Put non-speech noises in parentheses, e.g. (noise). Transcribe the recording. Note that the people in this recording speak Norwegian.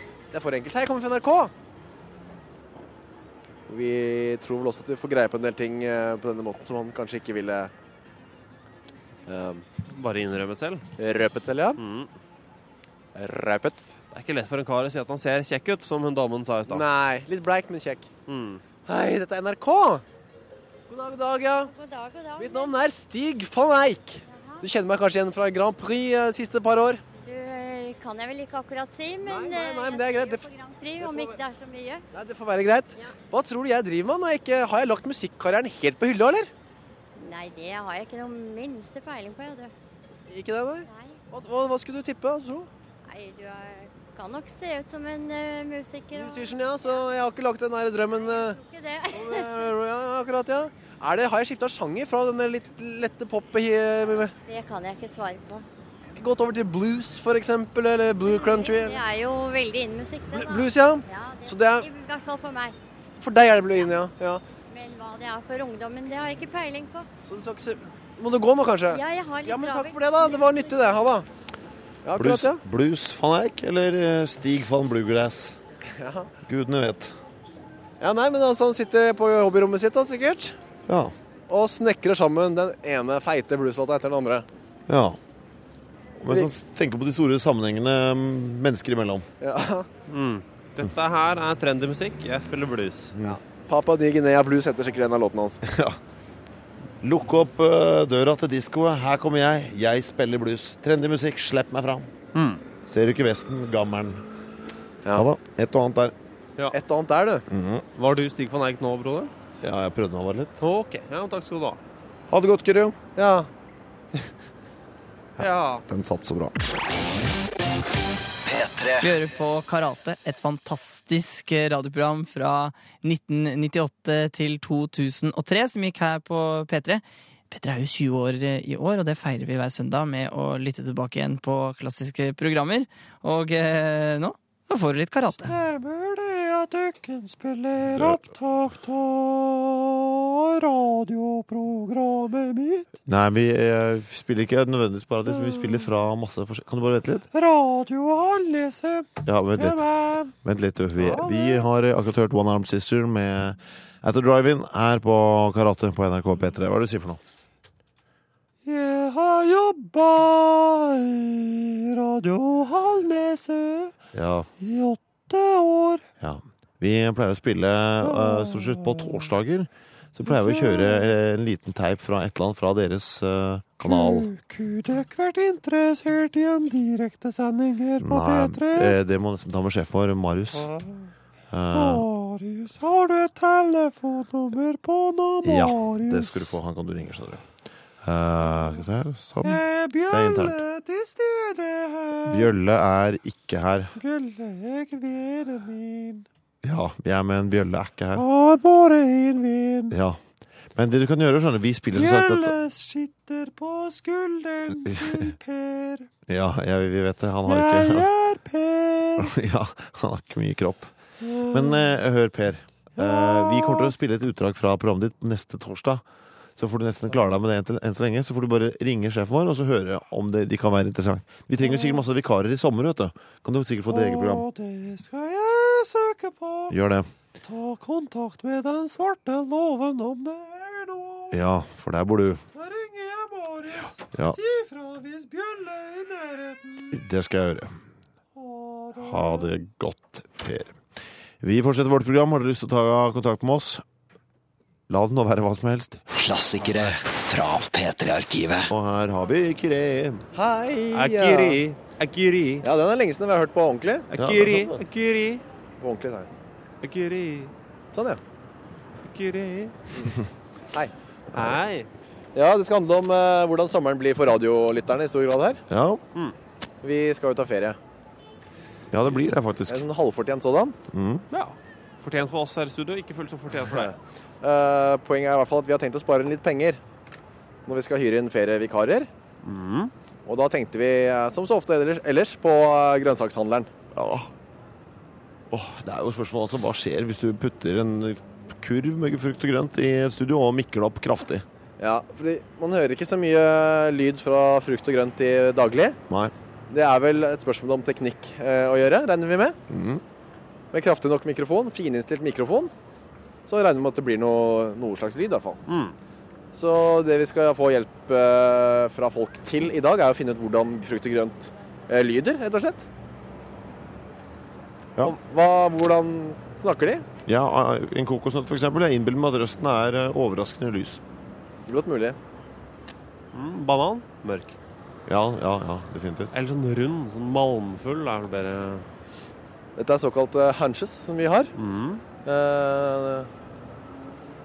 Det er for enkelt. Hei, jeg kommer fra NRK! Vi tror vel også at vi får greie på en del ting eh, på denne måten som han kanskje ikke ville eh, Bare innrømmet selv. røpet selv, ja. Røpet. Det er ikke lett for en kar å si at han ser kjekk ut, som hun damen sa i stad. Nei. Litt bleik, men kjekk. Mm. Hei, dette er NRK! God dag, god dag, ja. God dag, god dag. Mitt navn er Stig van Eijk. Du kjenner meg kanskje igjen fra Grand Prix eh, siste par år? Du, eh, kan jeg vel ikke akkurat si, men Nei, nei, nei, eh, men det jeg er spiller jo greit. Det f- på Grand Prix, om ikke det er så mye. Nei, det får være greit. Hva tror du jeg driver med? når jeg ikke, har jeg lagt musikkarrieren helt på hylla, eller? Nei, det har jeg ikke noen minste peiling på, jeg, du. Ikke det, nei? Hva, hva, hva skulle du tippe? altså? Tro? Nei, du er, kan nok se ut som en eh, musiker. og- Musician, ja, så jeg har ikke lagt den der drømmen eh, Ikke det. (laughs) om, eh, ja, akkurat, ja. Er det, har jeg skifta sjanger fra den litt lette pop eh, Det kan jeg ikke svare på. Gått over til blues, for eksempel, eller blue country? Det er jo veldig innen musikk, det. da. Blues, ja. det, Så det er, I hvert fall for meg. for deg er det blue in, ja. ja. Men hva det er for ungdommen, det har jeg ikke peiling på. Så du skal ikke se Må du gå nå, kanskje? Ja, jeg har litt Ja, men takk travelt. for det, da. Det var nyttig, det. Ha det. Ja, akkurat, Blues, ja. blues van Eyck eller eh, Stig van Bluegrass? Ja. Gudene vet. Ja, nei, men altså, han sitter på hobbyrommet sitt, da, sikkert. Ja. Og snekrer sammen den ene feite blueslåta etter den andre. ja. Men så tenker på de store sammenhengene mm, mennesker imellom. Ja. Mm. Dette her er trendy musikk. Jeg spiller blues. (laughs) Papa Di Guinea Blues heter sikkert en av låtene hans. Ja. Lukk opp eh, døra til diskoet. Her kommer jeg. Jeg spiller blues. Trendy musikk. Slipp meg fram. Mm. Ser du ikke vesten? Gammelen. Ja. da. Et og annet der. Ja. Et og annet der, du. Var du Stig van Eijk nå, broder? Ja, jeg prøvde meg bare litt. Ok. Ja, takk skal du ha. Ha det godt, Kyrre. Ja. ja. Den satt så bra. Vi hører på Karate, et fantastisk eh, radioprogram fra 1998 til 2003, som gikk her på P3. P3 er jo 20 år eh, i år, og det feirer vi hver søndag med å lytte tilbake igjen på klassiske programmer. Og eh, nå, nå får du litt karate. Stemmer det at Økken spiller opptak av radioprogrammet mitt? Nei, vi eh, spiller ikke nødvendigvis paradis, men vi spiller fra masse forskjellige Kan du bare vente litt? Radio Hallise. Ja, vent litt. Ja, men- Vent litt, du. Vi, vi har akkurat hørt One Arm Sister med At the Drive-In her på Karate på NRK P3. Hva er det du sier for noe? Jeg har jobba i Radio Hallise Ja. i åtte år. ja. Vi pleier å spille eh, stort sett på torsdager. Så pleier vi å kjøre eh, en liten teip fra et eller annet fra deres eh, kanal. Kudøk vært interessert i en direktesending her Mm. på Nei, P3. eh, det må nesten ta med sjef for, Marius. Ja. Eh, Marius, har du et telefonnummer på nå, ja, Marius? det skal du få. Han kan du ringe, skjønner du. Eh, skal vi se her Sam. Er Det er internt. Bjølle til stede her? Bjølle er ikke her. Bjølle er kvinnen min. Ja, jeg med en bjølle er ikke her. Har vært en venn. Ja. Men det du kan gjøre, skjønner du, vi spiller som sagt Bjølle dette sitter på skulderen (laughs) til Per. Ja, jeg, vi vet det. Han har Jeg ikke er Per. (laughs) Ja, han har ikke mye kropp. Men eh, hør, Per. Eh, vi kommer til å spille et utdrag fra programmet ditt neste torsdag. Så får du nesten klare deg med det enn, enn så lenge. Så får du bare ringe sjefen vår og så høre om det, de kan være interessant. Vi trenger sikkert masse vikarer i sommer, vet du. Kan du sikkert få ditt eget program. Og det skal jeg søke på. Gjør det. Ta kontakt med den svarte låven om det er noe. Ja, for der bor du. Da ringer jeg Marius. Ja. Si fra hvis Bjølle er i nærheten. Det skal jeg gjøre. Ha det godt, Per. Vi fortsetter vårt program. Har du lyst til å ta kontakt med oss? La det nå være hva som helst. Klassikere fra P3-arkivet. Og her har vi Kyrre. Hei! Akiri, Akiri. Ja, den er lenge siden vi har hørt på ordentlig. Akiri, sånn. Ja, det er sant, det. Akiri, På ordentlig, sa jeg. Akiri, Sånn, ja. Akiri. Hei. Hei. Ja, det skal handle om eh, hvordan sommeren blir for radiolytterne i stor grad her. Ja. Vi skal jo ta ferie. ja, det blir det faktisk. En sånn halvfortjent sådan. Mm. Ja. Fortjent for oss her i studio, ikke fullt så fortjent for (laughs) deg. Eh, poenget er i hvert fall at vi har tenkt å spare inn litt penger når vi skal hyre inn ferievikarer. Og da tenkte vi, eh, som så ofte ellers, ellers på eh, grønnsakshandleren. Åh, det er jo spørsmålet altså, hva skjer hvis du putter en kurv med frukt og grønt i et studio og mikker det opp kraftig? Ja, fordi man hører ikke så mye eh, lyd fra frukt og grønt i daglig. Nei. Det er vel et spørsmål om teknikk eh, å gjøre, regner vi med. Mm. Med kraftig nok mikrofon, fininnstilt mikrofon, så regner vi med at det blir noe, noe slags lyd i hvert fall. Så det vi skal få hjelp eh, fra folk til i dag, er å finne ut hvordan frukt og grønt eh, lyder, rett og slett. Ja. Og Hva, hvordan snakker de? Ja, eh, En kokosnøtt, for eksempel. Jeg innbiller meg at røsten er eh, overraskende lys. Godt mulig. Mm, banan, mørk. Ja, ja, ja, definitivt. Eller sånn rund, sånn malmfull er det bedre. Dette er såkalte hunches som vi har. mm. Eh,